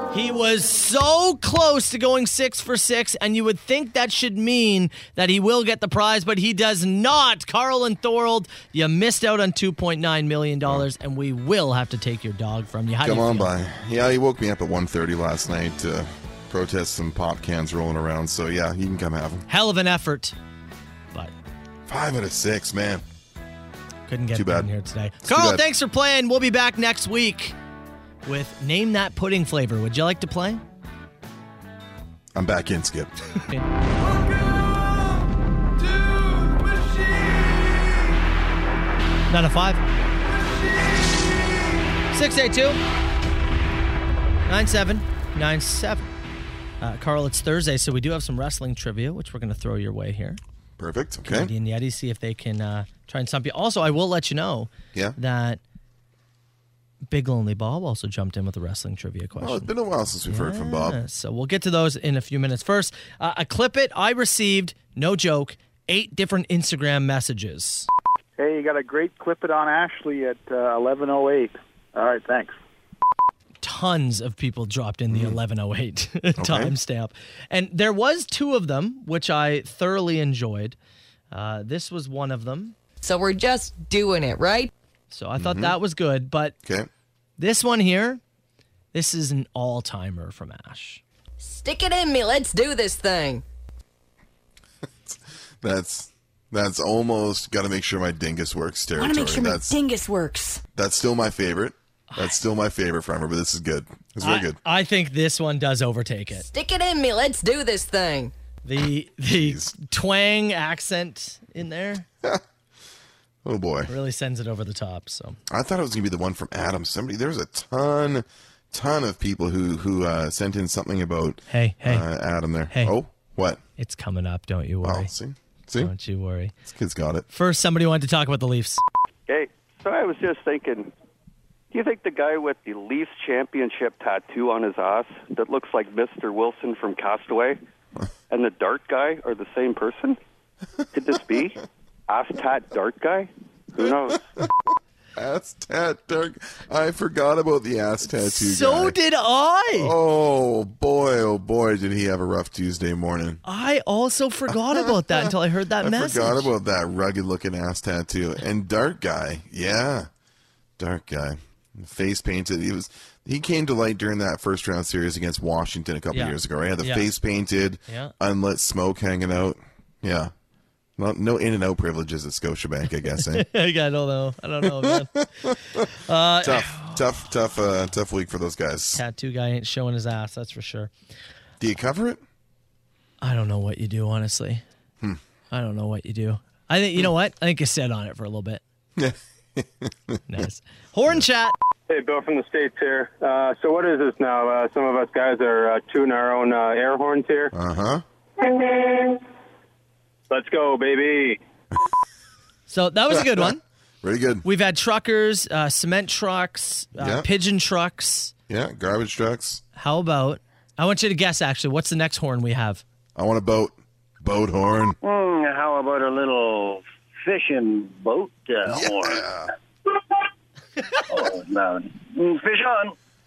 He was so close to going six for six, and you would think that should mean that he will get the prize, but he does not. Carl and Thorold, you missed out on $2.9 million, and we will have to take your dog from you. How do Come you on feel? by. Yeah, he woke me up at 1.30 last night to protest some pop cans rolling around. So, yeah, you can come have them. Hell of an effort, but Five out of six, man. couldn't get Too it done bad. here today. too Carl, bad. thanks for playing. We'll be back next week with Name That Pudding Flavor. Would you like to play? I'm back in, Skip. Nine to five. 682 9797. Uh, Carl, it's Thursday, so we do have some wrestling trivia, which we're going to throw your way here. Perfect. Okay. Canadian Yeti, see if they can uh, try and stump you. Also, I will let you know Yeah. that Big Lonely Bob also jumped in with a wrestling trivia question. Well, Oh, it's been a while since we've heard from Yeah, Bob. So we'll get to those in a few minutes. First, uh, a clip it I received, no joke, eight different Instagram messages. Hey, you got a great clip it on Ashley at uh, 11:08. All right, thanks. Tons of people dropped in the 1108 timestamp. And there was two of them, which I thoroughly enjoyed. Uh, this was one of them. So we're just doing it, right? So I thought that was good. But Okay. This one here, this is an all timer from Ash. Stick it in me. Let's do this thing. That's that's almost got to make sure my dingus works territory. Want to make sure my that's dingus works. that's still my favorite. That's still my favorite from her, but this is good. It's very I- good. I think this one does overtake it. Stick it in me. Let's do this thing. The the twang accent in there Oh boy. really sends it over the top. So I thought it was gonna be the one from Adam. Somebody there was a ton, ton of people who who uh, sent in something about Hey, hey. uh, Adam there. Oh, what? it's coming up. Don't you Oh, worry. see, see, Don't you worry. this kid's got it. First, somebody wanted to talk about the Leafs. Hey, so I was just thinking, do you think the guy with the Leafs championship tattoo on his ass that looks like Mr. Wilson from Castaway and the dart guy are the same person? Could this be? Ass tat dart guy? Who knows? Ass tat dark. I forgot about the ass tattoo. So guy. did I. Oh boy, oh boy, did he have a rough Tuesday morning. I also forgot about that until I heard that I message. forgot about that rugged looking ass tattoo and dark guy. Yeah, dark guy, face painted. He was he came to light during that first round series against Washington a couple Yeah. years ago. Right, had the Yeah. face painted, Yeah. unlit smoke hanging out. Yeah, well, no in and out privileges at Scotiabank, I guess. Eh? I don't know. I don't know, man. uh, tough, tough, tough, uh, tough week for those guys. Tattoo guy ain't showing his ass. That's for sure. Do you cover it? I don't know what you do, honestly. Hmm. I don't know what you do. I think you know what. I think I said on it for a little bit. nice. Horn chat. Hey, Bill from the States here. Uh, so, what is this now? Uh, some of us guys are uh, tuning our own uh, air horns here. Uh huh. Let's go, baby. So that was a good one. Pretty good. We've had truckers, uh, cement trucks, uh, Yeah. pigeon trucks. Yeah, garbage trucks. How about? I want you to guess. Actually, what's the next horn we have? I want a boat. Boat horn. Mm, how about a little fishing boat uh, horn? oh, no. Mm, Fish on.